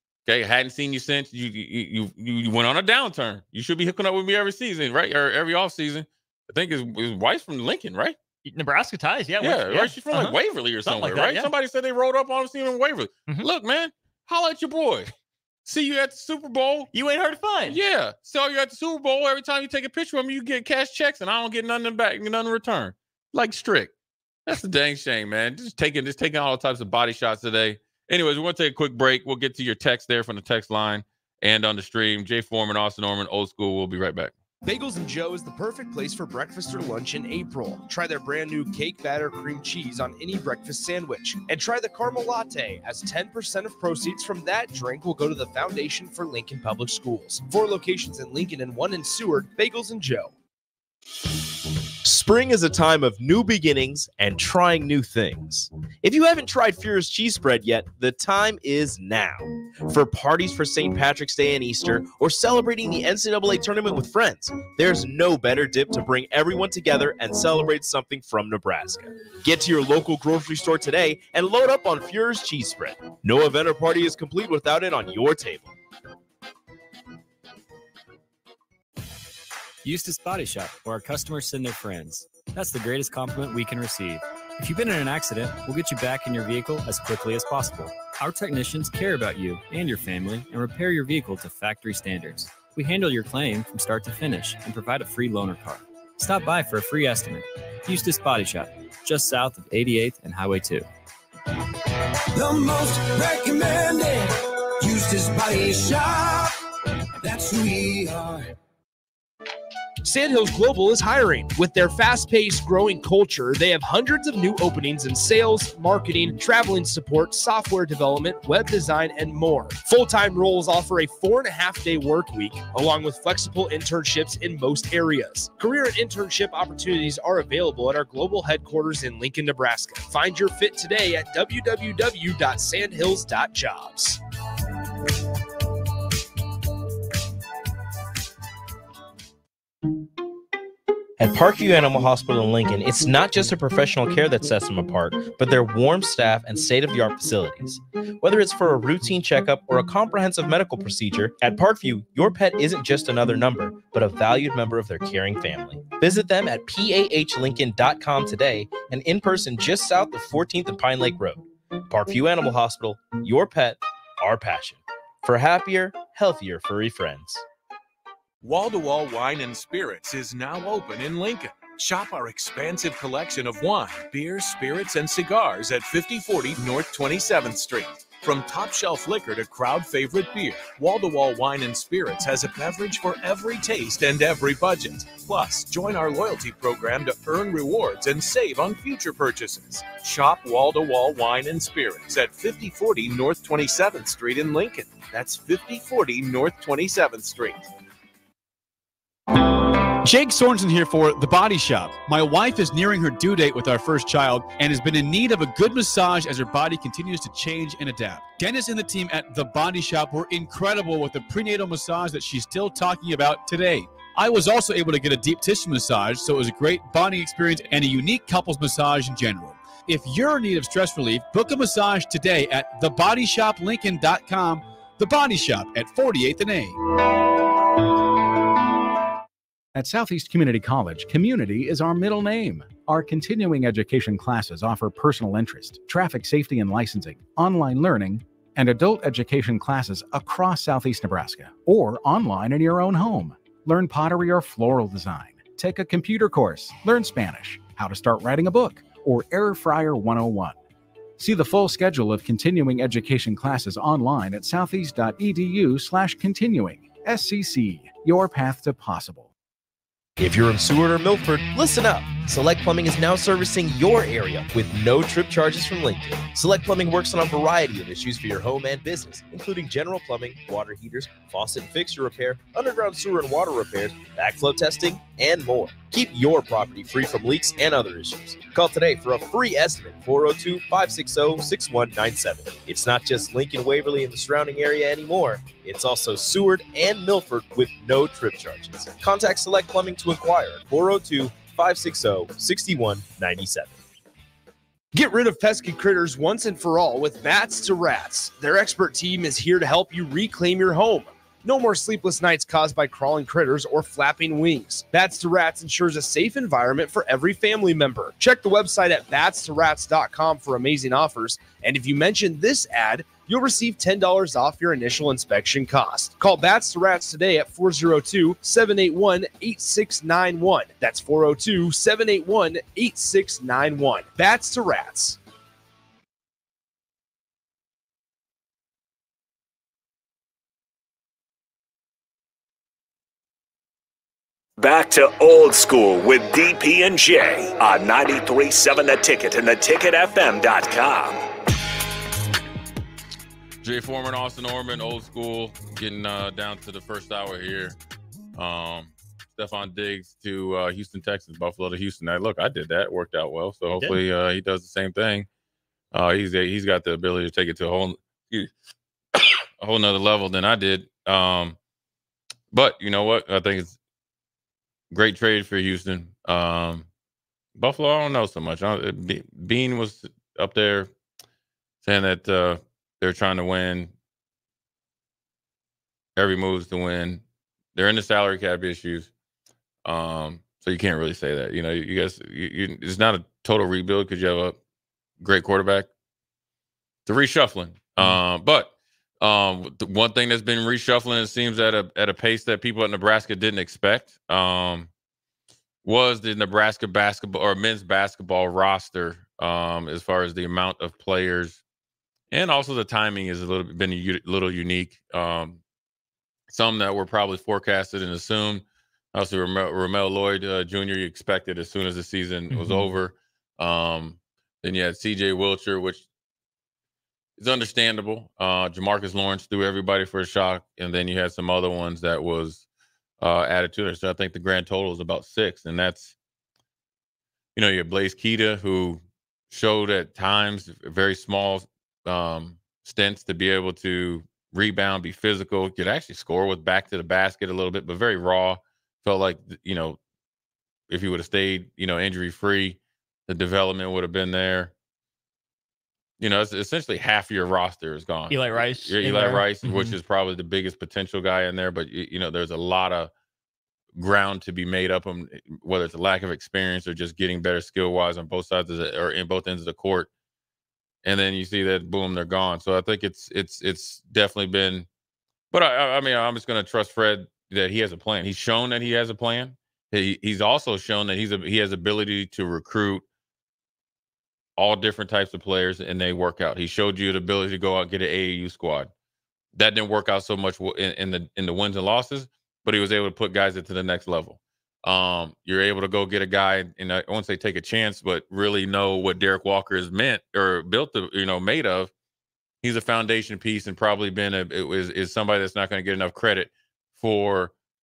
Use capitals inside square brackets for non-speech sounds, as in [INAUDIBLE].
Okay, hadn't seen you since. You you you you went on a downturn. You should be hooking up with me every season, right? Or every off season. I think his, his wife's from Lincoln, right? Nebraska ties, yeah. Yeah, which- right. She's from like uh-huh. Waverly or Something somewhere, like that, right? yeah. Somebody said they rolled up on him, seen him in Waverly. Mhm. Look, man, holla at your boy. See you at the Super Bowl. You ain't hard to find. Yeah. Saw you at the Super Bowl. Every time you take a picture of me, you get cash checks, and I don't get nothing back, nothing in return. Like strict. That's a dang shame, man. Just taking just taking all types of body shots today. Anyways, we're gonna take a quick break. We'll get to your text there from the text line and on the stream. Jay Foreman, Austin Norman, old school. We'll be right back. Bagels and Joe is the perfect place for breakfast or lunch in April. Try their brand new cake batter cream cheese on any breakfast sandwich. And try the caramel latte, as 10% of proceeds from that drink will go to the Foundation for Lincoln Public Schools. Four locations in Lincoln and one in Seward, Bagels and Joe. Spring is a time of new beginnings and trying new things. If you haven't tried Fear's cheese spread yet, the time is now. For parties for St. Patrick's Day and Easter, or celebrating the NCAA tournament with friends, there's no better dip to bring everyone together and celebrate something from Nebraska. Get to your local grocery store today and load up on Fear's cheese spread. No event or party is complete without it on your table. Eustis Body Shop, where our customers send their friends. That's the greatest compliment we can receive. If you've been in an accident, we'll get you back in your vehicle as quickly as possible. Our technicians care about you and your family and repair your vehicle to factory standards. We handle your claim from start to finish and provide a free loaner car. Stop by for a free estimate. Eustis Body Shop, just south of 88th and Highway 2. The most recommended Eustis Body Shop. That's who we are. Sandhills Global is hiring. With their fast paced, growing culture, they have hundreds of new openings in sales, marketing, traveling support, software development, web design, and more. Full time roles offer a four and a half day work week, along with flexible internships in most areas. Career and internship opportunities are available at our global headquarters in Lincoln, Nebraska. Find your fit today at www.sandhills.jobs. At Parkview Animal Hospital in Lincoln, it's not just a professional care that sets them apart, but their warm staff and state of the art facilities. Whether it's for a routine checkup or a comprehensive medical procedure, at Parkview, your pet isn't just another number, but a valued member of their caring family. Visit them at pahlincoln.com today and in person just south of 14th and Pine Lake Road. Parkview Animal Hospital, your pet, our passion. For happier, healthier furry friends. Wall to Wall Wine and Spirits is now open in Lincoln. Shop our expansive collection of wine, beer, spirits, and cigars at 5040 North 27th Street. From top shelf liquor to crowd favorite beer, Wall to Wall Wine and Spirits has a beverage for every taste and every budget. Plus, join our loyalty program to earn rewards and save on future purchases. Shop Wall to Wall Wine and Spirits at 5040 North 27th Street in Lincoln. That's 5040 North 27th Street. Jake Sorensen here for The Body Shop. My wife is nearing her due date with our first child and has been in need of a good massage as her body continues to change and adapt. Dennis and the team at The Body Shop were incredible with the prenatal massage that she's still talking about today. I was also able to get a deep tissue massage, so it was a great bonding experience and a unique couples massage in general. If you're in need of stress relief, book a massage today at thebodyshoplincoln.com. The Body Shop at 48th and A. At Southeast Community College, community is our middle name. Our continuing education classes offer personal interest, traffic safety and licensing, online learning, and adult education classes across Southeast Nebraska or online in your own home. Learn pottery or floral design, take a computer course, learn Spanish, how to start writing a book, or Air Fryer 101. See the full schedule of continuing education classes online at southeast.edu/continuing. SCC, your path to possible. If you're in Seward or Milford, listen up. Select Plumbing is now servicing your area with no trip charges from Lincoln. Select Plumbing works on a variety of issues for your home and business, including general plumbing, water heaters, faucet and fixture repair, underground sewer and water repairs, backflow testing, and more. Keep your property free from leaks and other issues. Call today for a free estimate 402 560 6197. It's not just Lincoln, Waverly, and the surrounding area anymore, it's also Seward and Milford with no trip charges. Contact Select Plumbing to inquire at 402 560 6197. Get rid of pesky critters once and for all with Bats to Rats. Their expert team is here to help you reclaim your home. No more sleepless nights caused by crawling critters or flapping wings. Bats to Rats ensures a safe environment for every family member. Check the website at batstoRats.com for amazing offers. And if you mention this ad, you'll receive $10 off your initial inspection cost. Call Bats to Rats today at 402 781 8691. That's 402 781 8691. Bats to Rats. Back to old school with DP and J on 93.7 The Ticket and theticketfm.com. Jay Foreman, Austin Orman, old school, getting uh, down to the first hour here. Um, Stefon Diggs to uh, Houston, Texas, Buffalo to Houston. Now, look, I did that, worked out well. So hopefully uh, he does the same thing. Uh, he's he's got the ability to take it to a whole [COUGHS] a whole nother level than I did. Um, but you know what? I think it's great trade for Houston. Um, Buffalo, I don't know so much. I, Be- Beane was up there saying that uh, they're trying to win. Every move is to win. They're in the salary cap issues, um, so you can't really say that. You know, you, you guys, you, you, it's not a total rebuild because you have a great quarterback. The reshuffling, um, but um, the one thing that's been reshuffling, it seems at a at a pace that people at Nebraska didn't expect, um, was the Nebraska basketball or men's basketball roster. Um, as far as the amount of players, and also the timing is a little been a little unique. Um, some that were probably forecasted and assumed. Also, Ramel, Ramel Lloyd uh, Jr. You expected as soon as the season was Mhm. over. Um, then you had C.J. Wilcher, which is understandable. Uh, Jamarques Lawrence threw everybody for a shock, and then you had some other ones that was uh, added to it. So I think the grand total is about six, and that's you know you have Blaise Keita who showed at times very small um, stints to be able to rebound, be physical, could actually score with back to the basket a little bit, but very raw. Felt like you know if he would have stayed you know injury free, the development would have been there you know, it's essentially half your roster is gone. Eli Rice Eli. Rice, which Mhm. is probably the biggest potential guy in there, but you, you know, there's a lot of ground to be made up on whether it's a lack of experience or just getting better skill wise on both sides of the or in both ends of the court. And then you see that boom, they're gone. So I think it's it's it's definitely been but I I- mean I'm just gonna trust Fred that he has a plan. He's shown that he has a plan. He he's also shown that he's a he has ability to recruit all different types of players and they work out. He showed you the ability to go out and get an AAU squad. That didn't work out so much in, in the in the wins and losses, but he was able to put guys into the next level. Um, you're able to go get a guy, and I won't say take a chance, but really know what Derek Walker is meant or built to, you know, made of. He's a foundation piece and probably been a it was is somebody that's not going to get enough credit for